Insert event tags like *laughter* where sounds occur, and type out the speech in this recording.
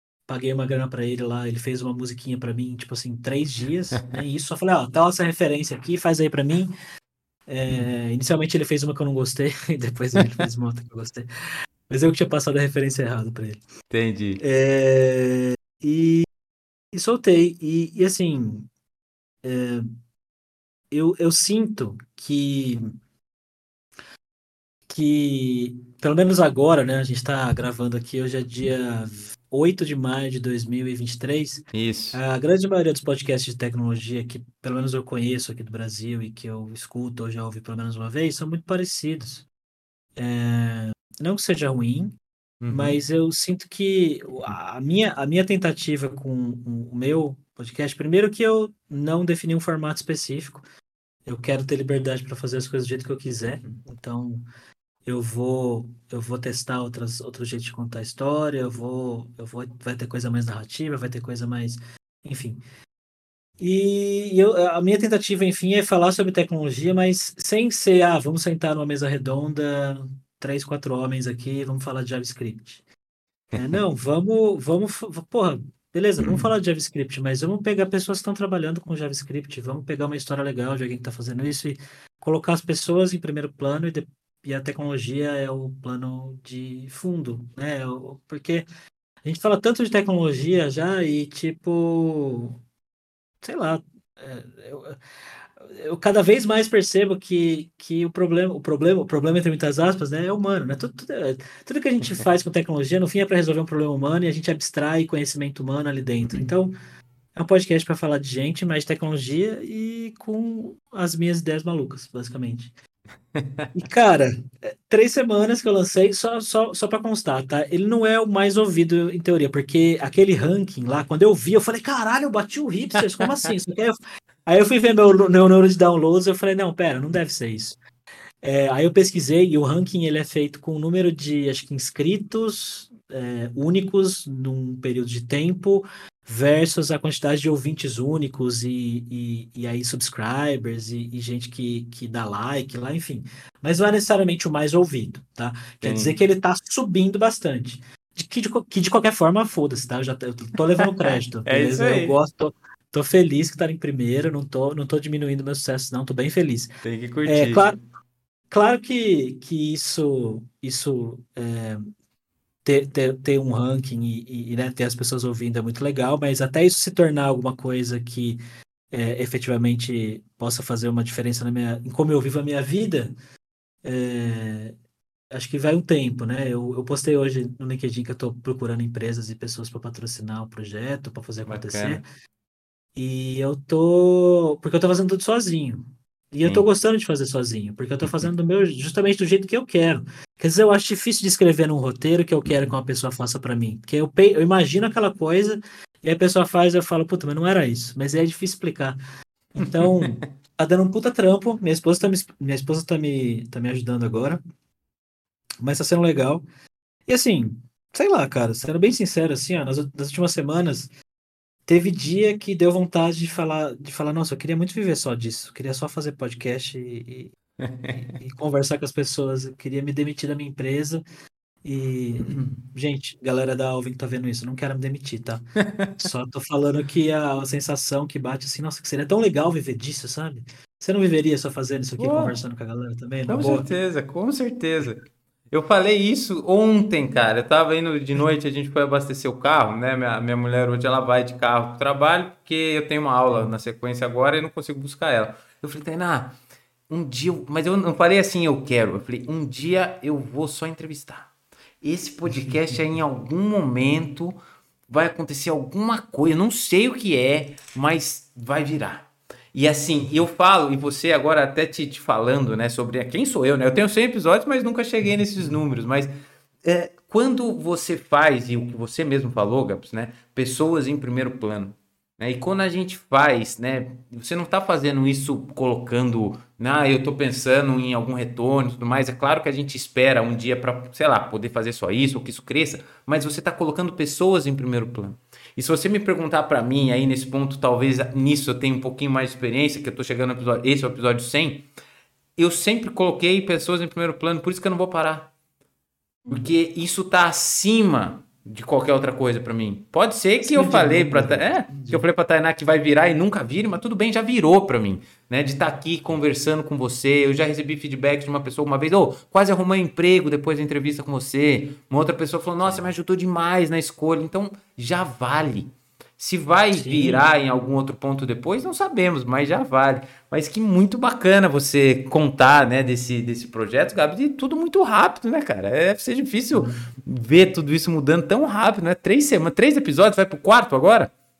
paguei uma grana para ele lá. Ele fez uma musiquinha para mim, tipo assim, três dias. né? isso. Só falei, ó, tá essa referência aqui, faz aí para mim. É, inicialmente ele fez uma que eu não gostei, *laughs* e depois ele fez uma outra que eu gostei. Mas eu que tinha passado a referência errada para ele. Entendi. É, e e soltei. E, e assim, é, eu, eu sinto que, que, pelo menos agora, né? A gente está gravando aqui, hoje é dia 8 de maio de 2023. Isso. A grande maioria dos podcasts de tecnologia que, pelo menos, eu conheço aqui do Brasil e que eu escuto ou já ouvi pelo menos uma vez, são muito parecidos. É, não que seja ruim, Uhum. Mas eu sinto que a minha, a minha tentativa com o meu podcast, primeiro que eu não defini um formato específico. Eu quero ter liberdade para fazer as coisas do jeito que eu quiser. Então, eu vou eu vou testar outras outros jeitos de contar a história, eu vou eu vou vai ter coisa mais narrativa, vai ter coisa mais, enfim. E eu, a minha tentativa, enfim, é falar sobre tecnologia, mas sem ser, ah, vamos sentar numa mesa redonda, três, quatro homens aqui, vamos falar de JavaScript. É, não, *laughs* vamos, vamos, porra, beleza, vamos falar de *clears throat* JavaScript, mas vamos pegar pessoas que estão trabalhando com JavaScript, vamos pegar uma história legal de alguém que está fazendo isso e colocar as pessoas em primeiro plano e, de, e a tecnologia é o plano de fundo, né? Porque a gente fala tanto de tecnologia já e tipo, sei lá, é, eu, eu cada vez mais percebo que, que o problema, o problema, o problema entre muitas aspas, né, é humano, né? Tudo, tudo, tudo que a gente faz com tecnologia, no fim é para resolver um problema humano e a gente abstrai conhecimento humano ali dentro. Então, é um podcast para falar de gente, mais de tecnologia e com as minhas ideias malucas, basicamente. *laughs* E, cara, é, três semanas que eu lancei, só, só, só para constar, tá? Ele não é o mais ouvido em teoria, porque aquele ranking lá, quando eu vi, eu falei, caralho, eu bati o hipsters, como assim? Isso aqui é Aí eu fui ver meu, meu número de downloads eu falei, não, pera, não deve ser isso. É, aí eu pesquisei e o ranking ele é feito com o número de, acho que, inscritos é, únicos num período de tempo versus a quantidade de ouvintes únicos e, e, e aí subscribers e, e, gente que, que dá like lá, enfim. Mas não é necessariamente o mais ouvido, tá? Quer Sim. dizer que ele tá subindo bastante. De, que, de, que de qualquer forma, foda-se, tá? Eu já eu tô levando crédito. *laughs* é beleza? isso aí. Eu gosto, Tô feliz que tá em primeiro, não tô, não tô diminuindo meu sucesso, não, tô bem feliz. Tem que curtir. É, claro, claro que, que isso, isso é, ter, ter, ter um ranking e, e né, ter as pessoas ouvindo é muito legal, mas até isso se tornar alguma coisa que é, efetivamente possa fazer uma diferença na minha, em como eu vivo a minha vida, é, acho que vai um tempo, né? Eu, eu postei hoje no LinkedIn que eu estou procurando empresas e pessoas para patrocinar o projeto, para fazer acontecer. Bacana. E eu tô. Porque eu tô fazendo tudo sozinho. E eu tô gostando de fazer sozinho, porque eu tô fazendo do meu, justamente do jeito que eu quero. Quer dizer, eu acho difícil de escrever num roteiro que eu quero que uma pessoa faça para mim. Porque eu, eu imagino aquela coisa, e a pessoa faz, eu falo, puta, mas não era isso. Mas é difícil explicar. Então, *laughs* tá dando um puta trampo. Minha esposa tá me, minha esposa tá me, tá me ajudando agora. Mas tá sendo legal. E assim, sei lá, cara, sendo bem sincero, assim, ó, nas, nas últimas semanas, Teve dia que deu vontade de falar, de falar, nossa, eu queria muito viver só disso. Eu queria só fazer podcast e, e, e conversar com as pessoas. Eu queria me demitir da minha empresa. E, gente, galera da Alvin que tá vendo isso, não quero me demitir, tá? *laughs* Só tô falando que a, sensação que bate assim, nossa, que seria tão legal viver disso, sabe? Você não viveria só fazendo isso aqui, Pô, conversando com a galera também? Com certeza, com certeza. Eu falei isso ontem, cara. Eu tava indo de noite, a gente foi abastecer o carro, né? Minha, minha mulher hoje ela vai de carro pro trabalho, porque eu tenho uma aula na sequência agora e não consigo buscar ela. Eu falei, Tainá, um dia, mas eu não falei assim, eu quero. Eu falei, um dia eu vou só entrevistar. Esse podcast em algum momento vai acontecer alguma coisa, não sei o que é, mas vai virar. E assim, eu falo, e você agora até te, te falando, né, sobre quem sou eu, né? Eu tenho 100 episódios, mas nunca cheguei nesses números. Mas é, quando você faz, e o que você mesmo falou, Gabs, né? Pessoas em primeiro plano. Né? E quando a gente faz, né? Você não está fazendo isso colocando, ah, eu estou pensando em algum retorno e tudo mais. É claro que a gente espera um dia para, sei lá, poder fazer só isso ou que isso cresça, mas você está colocando pessoas em primeiro plano. E se você me perguntar para mim, aí nesse ponto, talvez nisso eu tenho um pouquinho mais de experiência, que eu tô chegando no episódio, esse é o episódio 100, eu sempre coloquei pessoas em primeiro plano, por isso que eu não vou parar. Porque isso tá acima de qualquer outra coisa para mim. Pode ser que Sim, eu falei para é, que eu falei para Tainá que vai virar e nunca vire, mas tudo bem, já virou para mim, né? De estar tá aqui conversando com você. Eu já recebi feedback de uma pessoa uma vez, oh, quase arrumei um emprego depois da entrevista com você. Uma outra pessoa falou: "Nossa, me ajudou demais na escolha". Então, já vale. Se vai Sim. virar em algum outro ponto depois, não sabemos, mas já vale. Mas que muito bacana você contar, né, desse, desse projeto, Gabi, e tudo muito rápido, né, cara? É, ser difícil ver tudo isso mudando tão rápido, né? Três semanas, três episódios, vai pro quarto agora?